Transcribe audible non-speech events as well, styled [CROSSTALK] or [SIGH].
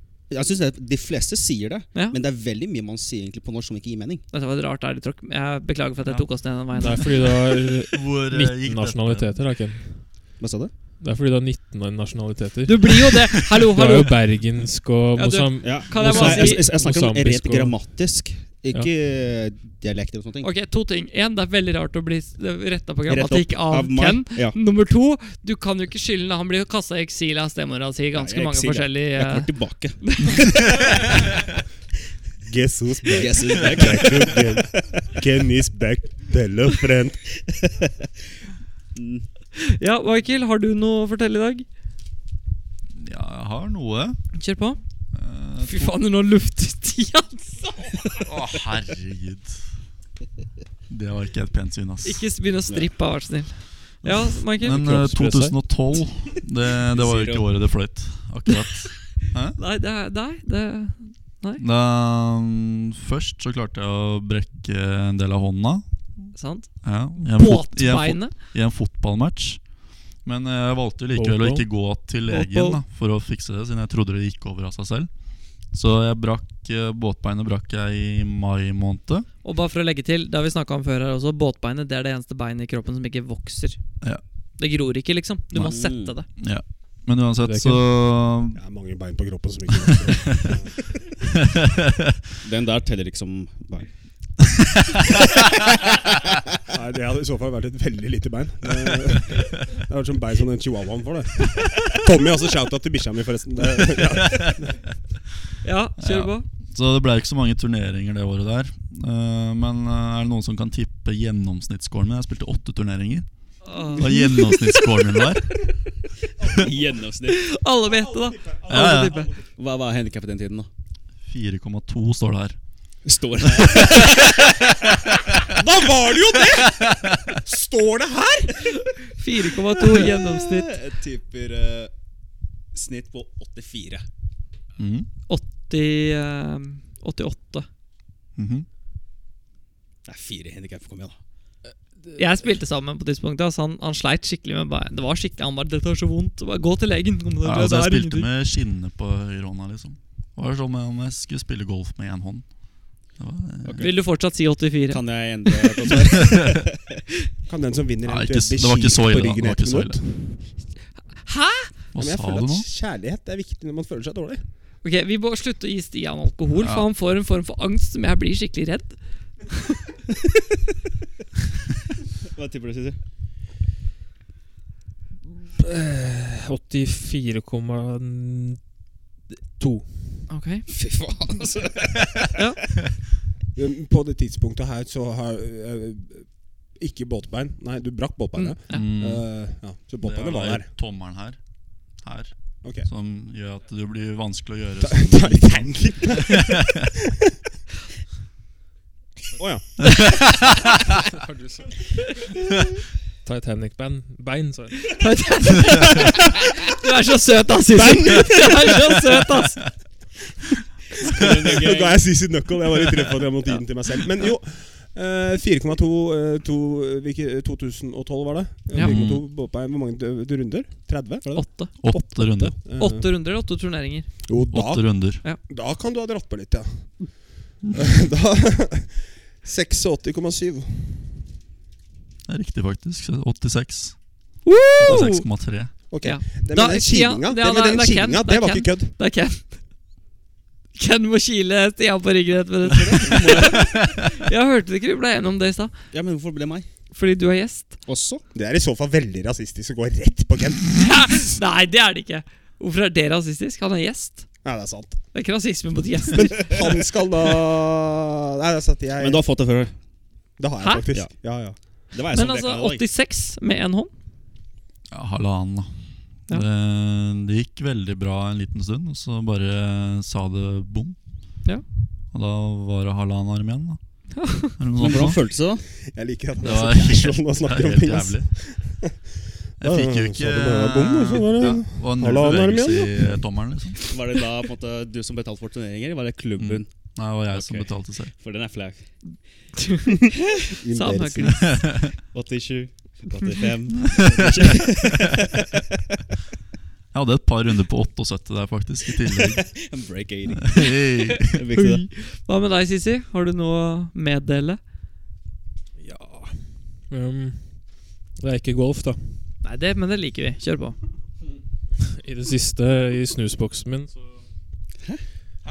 Jeg synes det, De fleste sier det, Ja. men det er veldig mye man sier egentlig på norsk som ikke gir mening. Dette var et rart ærlig tråkk. Jeg beklager for at jeg Ja. tok oss ned den veien. Det er fordi du [LAUGHS] har Hvor, eh, gikk 19 dette? nasjonaliteter, da, Ken. Hva sa du? Det er fordi du har 19 nasjonaliteter. Du blir jo det! Hallo, Du har hallo! jo bergensk og Ja, du- Mosam... Ja. Kan jeg Mosa- bare si- jeg, jeg, jeg snakker om Mosambisk rett og- grammatisk, ikke dialekter og sånne ting. Ok, to ting. En, det er veldig rart å bli retta på Rett opp grammatikk av, meg. Ken. Ja. Nummer to, du kan jo ikke skylde Han blir jo kasta i eksil av stemora si i ganske Nei, mange eksil, ja. forskjellige Jeg kommer [LAUGHS] tilbake. Jesus back, Yes, it's back. back again. Ken is back, tell a friend. Ja, Michael, har du noe å fortelle i dag? Ja, jeg har noe. Kjør på. Eh, Fy faen, nå luftet de, altså! Å, herregud. Det var ikke et pent syn, ass. Ikke begynn å strippe, vær så snill. Ja, Michael? Men eh, Kroppspress her. 2012, det, det var jo Zero. ikke året det fløyt, akkurat. Hæ? Nei, det er Nei, det Da, mm, først så klarte jeg å brekke en del av hånda. er sant. Ja, i en fot- i en fot- Båtbeinet. I en fotballmatch. Men eh, jeg valgte jo likevel å Bobo. ikke gå til legen da, for å fikse det, siden jeg trodde det gikk over av seg selv. Så jeg brakk eh, båtbeinet brakk jeg i mai måned. Og bare for å legge til, det har vi snakka om før her også, båtbeinet det er det eneste beinet i kroppen som ikke vokser. Ja. Mm. Det gror ikke, liksom. Du må Nei. sette det. Ja. Men uansett Det er så Det er mange bein på kroppen som ikke vokser. Den der teller liksom ikke som bein. Nei, Det hadde i så fall vært et veldig lite [LAUGHS] bein. Det det hadde vært som bein som den chihuahuaen får, det. [LAUGHS] Tommy også shouta til bikkja mi, forresten. Det, ja. Ja, kjør Ja. på. Så det ble ikke så mange turneringer det året der. Eh, men eh, er det noen som kan tippe gjennomsnittsscoren min? Jeg spilte åtte turneringer. Åh. Hva gjennomsnittsscoren min var? [LAUGHS] Gjennomsnitt. Alle vil gjette, da. Ja, Alle ja. tipper. Hva var handikappet den tiden, da? 4,2 står det her. Står det Da var det jo det! Står det her?! 4,2 gjennomsnitt. Jeg tipper eh, snitt på 84. Mm. 80, eh, 88. Mhm. Det er fire handikap. Kom igjen, da. Jeg spilte sammen på tidspunktet. Altså han, han sleit skikkelig med bein. Det var skikkelig Han bare 'Dette er så vondt'. Bare, Gå til legen. Kom, ja, det- det altså, jeg er spilte ingenting. med skinnet på høyrehånda, liksom. Det var som om jeg skulle spille golf med én hånd. Det var, eh, Ok. Vil du fortsatt si 84? Kan jeg endre på [LAUGHS] det? Kan den som vinner, Nei, ikke eventuelt s- bli det var ikke kilt så på ille, da. Det ryggen var etter ikke så minutt? Hæ?! Hva Men jeg sa føler du nå? at kjærlighet er viktig når man føler seg dårlig. Ok, Vi må slutte å gi Stian alkohol, Ja. for han får en form for angst som jeg blir skikkelig redd. Hva tipper du, Sissy? 84,2. Ok Fy faen, altså. Um, På det tidspunktet her så har uh, ikke båtbein. Nei, du brakk båtbeinet. Mm. Mm. Uh, ja, så båtbeinet var jo der. tommelen her. Her. Ok. Som gjør at det blir vanskelig å gjøre Ta- sånn. Titanic. Å ja. Titanic-bein. Bein, sa jeg. Du er så søt, ass! Sissy. Du er så søt, ass! Nå ga jeg Sissy knuckle. Jeg var litt redd for at jeg måtte gi den til meg selv. Men jo. eh, 4,2 eh, to- eh, hvilke- 2012 var det. Eh, Ja. Mm. 4,2 båtbein. Hvor mange d- d- runder? 30? Var det det? Åtte. Åtte runder. Eh, Åtte runder eller åtte turneringer? Jo, da Åtte runder. Da kan du ha dratt på litt, ja. [LAUGHS] da 86,7. Det er riktig, faktisk. 86. Woo! 86,3. Ok. Ja. Det Da- med den Stian, kinninga, det det, med den er- det er Ken, kinninga, det det er var Ken. ikke kødd. Det er Ken. Ken må kile Stian på ryggen etter dette. Jeg hørte det ikke vi ble enige om det i stad. Ja, men hvorfor ble det meg? Fordi du er gjest? [LAUGHS] Også? Det er i så fall veldig rasistisk å gå rett på Ken. Nei, det er det ikke. Hvorfor er det rasistisk? Han er gjest. Nei, det er sant. Det er ikke rasisme mot gjester. Men han skal da Nei, det er sant. Jeg, Men du har fått det før. det har Hæ? jeg faktisk. Ja, ja. Det var jeg Men som altså, vekka deg. 86 med én hånd. Ja, halvannen, da. Ja. Det, det gikk veldig bra en liten stund, og så bare sa det bom. Ja. Og da var det halvannen arm igjen, da. Eller noe Men sånt hvordan nå. føltes det, da? Jeg liker at han Det er var så casual og helt, snakker om helt ting. ass. jævlig. Jeg fikk jo Ja, så ikke det bare bom, og så var det ja, og null halvannen arm bevegelse i tommelen, liksom. Var det da på en måte, du som betalte for turneringer? Var det klubben Nei, det var jeg som Ok. betalte selv. For den er flau. Samme Embarrassing. 87, 85 Jeg hadde et par runder på 78 der, faktisk, i tillegg. [LAUGHS] Break 80. Hey. Det er viktig, da. Hva med deg, Sisi? Har du noe å meddele? Ja um, Det er ikke golf, da. Nei, det, men det liker vi. Kjør på. I det siste, i snusboksen min, så